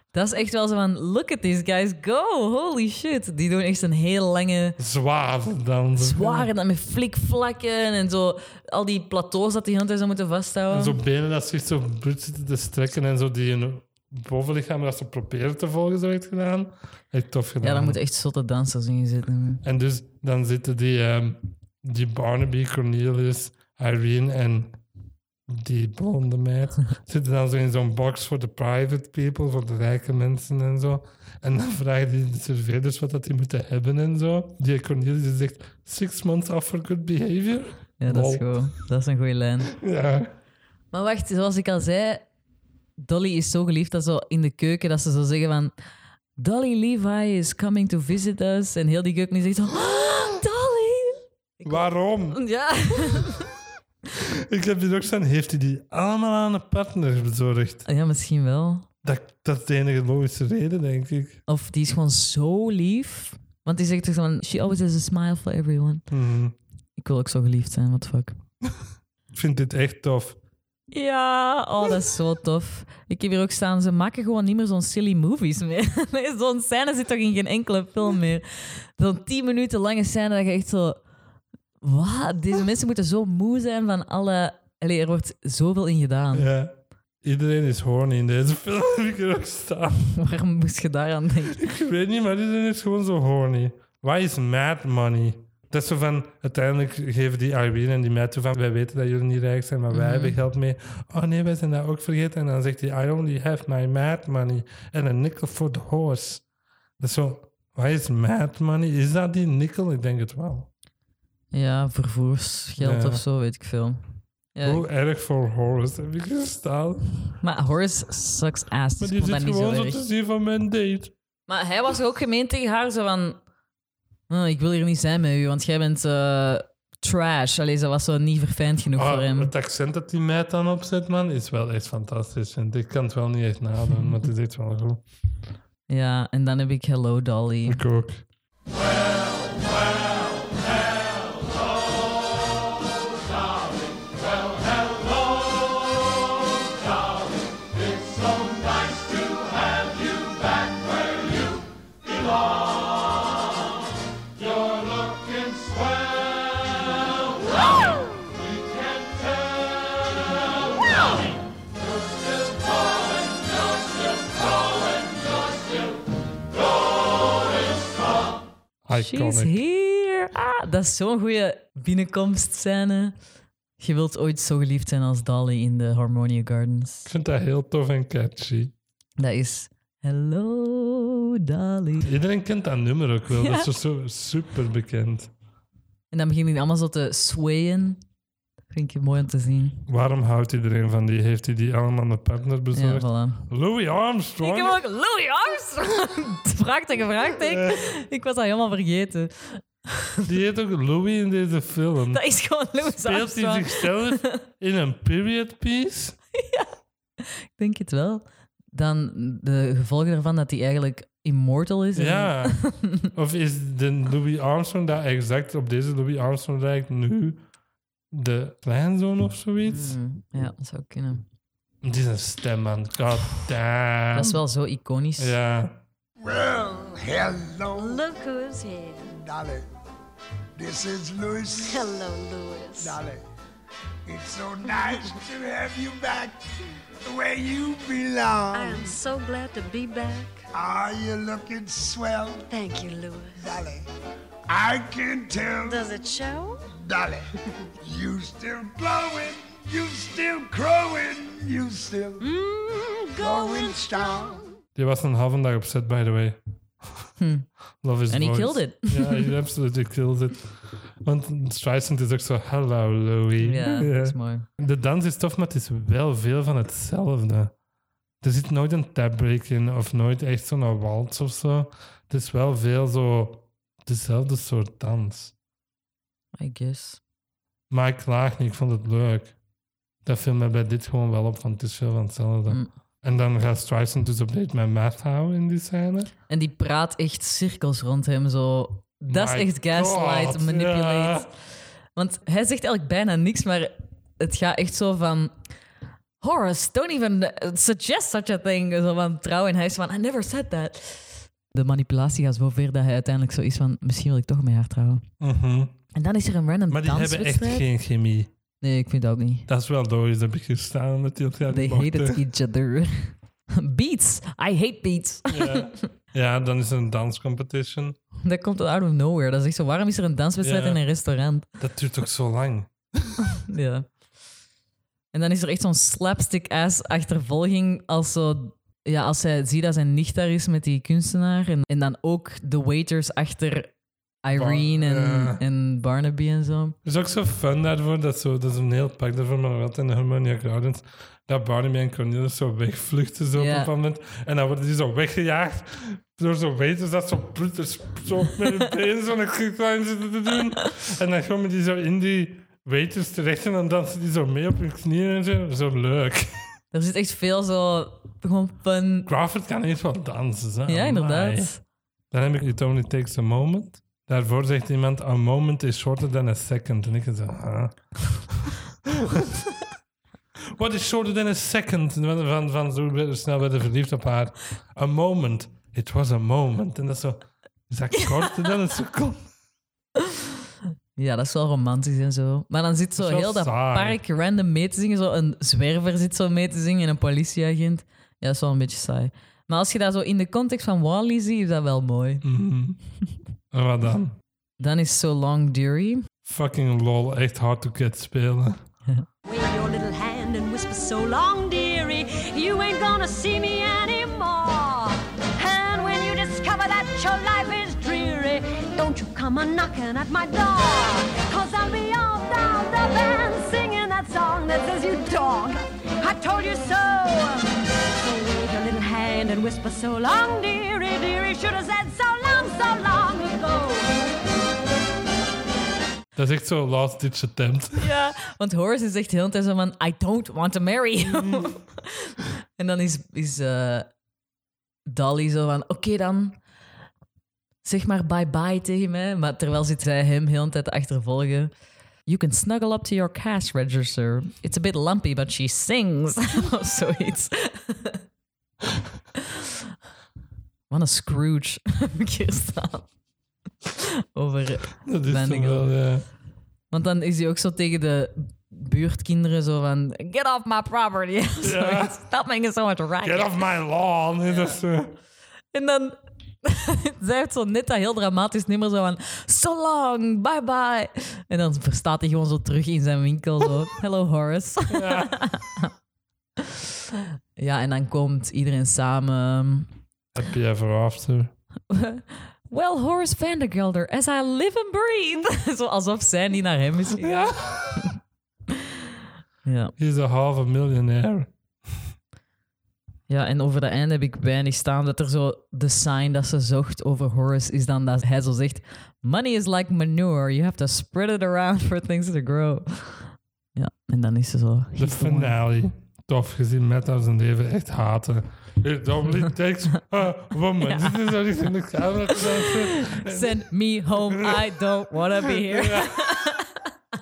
Dat is echt wel zo van, look at these guys go, holy shit. Die doen echt een heel lange, Zwaar dan. zware, dan met flikvlakken en zo. Al die plateaus dat die heel de tijd zou moeten vasthouden. En zo benen dat zich zo brut zitten te strekken en zo die hun bovenlichaam dat ze proberen te volgen, zo heeft gedaan. Echt tof gedaan. Ja, daar moeten echt zotte dansers in zitten. En dus dan zitten die, ehm, die Barnaby, Cornelius, Irene en die blonde meid zitten dan zo in zo'n box voor de private people, voor de rijke mensen en zo. En dan vragen die de serveerders wat dat die moeten hebben en zo. Die Cornelius die zegt, six months off for good behavior. Ja, dat is Lol. gewoon, dat is een goede lijn. Ja. Maar wacht, zoals ik al zei, Dolly is zo geliefd dat zo in de keuken dat ze zo zeggen van Dolly Levi is coming to visit us. En heel die keuken die zegt zo, "Ah, Dolly! Waarom? Ja, Ik heb hier ook staan, heeft hij die allemaal aan een partner bezorgd? ja misschien wel. Dat, dat is de enige logische reden, denk ik. Of die is gewoon zo lief. Want die zegt toch zo van, she always has a smile for everyone. Hmm. Ik wil ook zo geliefd zijn, what the fuck. Ik vind dit echt tof. Ja, oh, dat is zo tof. Ik heb hier ook staan, ze maken gewoon niet meer zo'n silly movies meer. Nee, zo'n scène zit toch in geen enkele film meer. Zo'n tien minuten lange scène dat je echt zo... Wat? Deze mensen moeten zo moe zijn van alle... Allee, er wordt zoveel in gedaan. Ja. Iedereen is horny in deze film, heb ik er ook staan. Waarom moest je daaraan denken? Ik weet niet, maar iedereen is gewoon zo horny. Why is mad money? Dat is zo van, uiteindelijk geven die Irene en die meid toe van, wij weten dat jullie niet rijk zijn, maar Mhm. wij hebben geld mee. Oh nee, wij zijn dat ook vergeten. En dan zegt hij, I only have my mad money and a nickel for the horse. Dat is zo, why is mad money? Is dat die nickel? Ik denk het wel. Ja, vervoersgeld Ja. of zo, weet ik veel. Ja, Hoe erg voor horse heb ik gestaan. maar Horace sucks ass, Maar dus die ik vond zit dat niet zo gewoon zo te erg. zien van mijn date. Maar hij was ook gemeen tegen haar, zo van... "Oh, ik wil hier niet zijn met u, want jij bent eh, trash. Allee, ze was zo niet verfijnd genoeg voor Ah, hem. het accent dat die meid dan opzet, man, is wel echt fantastisch. En ik kan het wel niet echt nadoen, maar het is echt wel goed. Ja, en dan heb ik Hello Dolly. Ik ook. She's Iconic. here! Ah, dat is zo'n goede binnenkomstscène. Je wilt ooit zo geliefd zijn als Dolly in de Harmonia Gardens. Ik vind dat heel tof en catchy. Dat is Hello Dolly. Iedereen kent dat nummer ook wel. Dat is zo super bekend. En dan beginnen die allemaal zo te swayen. Vind ik mooi om te zien. Waarom houdt iedereen van die? Heeft hij die allemaal een partner Ja, bezorgd? voilà. Louis Armstrong. Ik heb ook Louis Armstrong. Vraag tegen vraag Eh. Ik was dat helemaal vergeten. Die heet ook Louis in deze film. Dat is gewoon Louis Speelt hij Armstrong. zichzelf in een period piece? Ik denk het wel. Dan de gevolgen ervan dat hij eigenlijk immortal is. en- Ja. of is de Louis Armstrong dat exact op deze Louis Armstrong lijkt nu de kleinzoon of zoiets? Hmm, ja, dat zou kunnen. Die is een stem, man. God damn. Dat is wel zo iconisch. Ja. Well, hello, Look who's here. Dolly. This is Louis. Hello, Louis. Dolly. It's so nice to have you back where you belong. I am so glad to be back. Are you looking swell, Thank you, Louis. Dolly? I can tell, Does it show? Dolly, you still blowing, you still crowing, you still going strong. Die was een halve dag op set, by the way. Love is And Hm. he voice. killed it. Ja, he absolutely killed it. Want Streisand is ook zo, hello Louis. Ja, dat is mooi. De dans is tof, maar het is wel veel van hetzelfde. Er zit nooit een tabbreak in of nooit echt zo'n waltz of zo. Het is wel veel zo dezelfde soort dans. I guess. Maar ik klaag niet, ik vond het leuk. Dat viel me bij dit gewoon wel op, want het is veel van hetzelfde. Mm. En dan gaat Streisand dus op date met Matt houden in die scène. En die praat echt cirkels rond hem zo. Dat My is echt gaslight, God, manipulate. ja. Want hij zegt eigenlijk bijna niks, maar het gaat echt zo van... Horace, don't even suggest such a thing. Zo van trouw en hij is van, I never said that. De manipulatie gaat zo ver dat hij uiteindelijk zo is van... Misschien wil ik toch met haar trouwen. Mhm. En dan is er een random Maar die hebben echt danswedstrijd. geen chemie. Nee, ik vind dat ook niet. Dat is wel logisch, dat heb ik gestaan met die elkaar They niet hated mochten. each other. Beats. I hate beats. Ja. ja, dan is er een danscompetition. dat komt out of nowhere. Dat is echt zo, waarom is er een danswedstrijd Ja. in een restaurant? Dat duurt toch zo lang? Ja. En dan is er echt zo'n slapstick-ass achtervolging als zo... Ja, als hij ziet dat zijn nicht daar is met die kunstenaar. En, en dan ook de waiters achter Irene en, ja. en Barnaby en zo. Het is ook zo fun daarvoor, dat, zo, dat is een heel pak daarvoor, maar wat in Harmonia Gardens, dat Barnaby en Cornelis zo wegvluchten zo Ja. op een bepaald moment. En dan worden die zo weggejaagd door zo'n wetens dat zo ploeters zo met hun benen zo'n kruiklijn zitten te doen. En dan komen die zo in die waiters terecht en dan dansen die zo mee op hun knieën en zo. Zo leuk. Er zit echt veel zo... Gewoon fun... Crawford kan eens wel dansen. Zo. Ja, Amai. inderdaad. Dan heb ik It Only Takes a Moment. Daarvoor zegt iemand, a moment is shorter than a second. En ik zo, huh? What is shorter than a second? En Van, van, van zo werd- snel werden verliefd op haar. A moment. It was a moment. En dat is zo, is dat korter dan een seconde? Ja, dat is wel romantisch en zo. Maar dan zit zo Dat is wel heel dat saai. park random mee te zingen. Zo een zwerver zit zo mee te zingen en een politieagent. Ja, dat is wel een beetje saai. Maar als je dat zo in de context van Wally ziet, is dat wel mooi. Mhm. En wat dan? Dan is So Long Dury. Fucking lol, echt hard to get spelen. Wave your little hand and whisper so long, dearie. You ain't gonna see me anymore. And when you discover that your life is dreary, don't you come a knocking at my door. Cause I'll be all down the band singing that song that says, You dog, I told you so. So wave your little hand and whisper so long, dearie, dearie. Should have said so long, so long ago. Dat is echt zo last ditch attempt. Ja, want Horace is echt heel de tijd zo van... I don't want to marry you. en dan is, is eh, Dolly zo van... Oké dan, zeg maar bye-bye tegen mij. Maar terwijl zit zij hem heel de tijd te achtervolgen. You can snuggle up to your cash register. It's a bit lumpy, but she sings. of zoiets. Wat een Scrooge. heb ik hier staan. Over Dat is Ben toch ik wel, ja. want dan is hij ook zo tegen de buurtkinderen zo van... Get off my property. Zo, Ja. Stop making so much racket. Get off my lawn. Dat is, eh, En dan... Zij heeft zo net dat heel dramatisch nummer zo van... So long, bye bye. En dan verstaat hij gewoon zo terug in zijn winkel. Zo, Hello Horace. ja, en dan komt iedereen samen... Happy ever after. Well, Horace Vandergelder, as I live and breathe. zo alsof zij niet naar hem is gegaan. ja. He's a half a millionaire. Ja, en over dat einde heb ik weinig staan. Dat er zo de sign dat ze zocht over Horace is dan dat hij zo zegt: Money is like manure. You have to spread it around for things to grow. Ja, en dan is ze zo. De "He's the one." finale. Tof gezien met haar zijn leven echt haten. It only takes a woman. Dit is zo niet in de camera te dansen. Send me home. I don't wanna be here.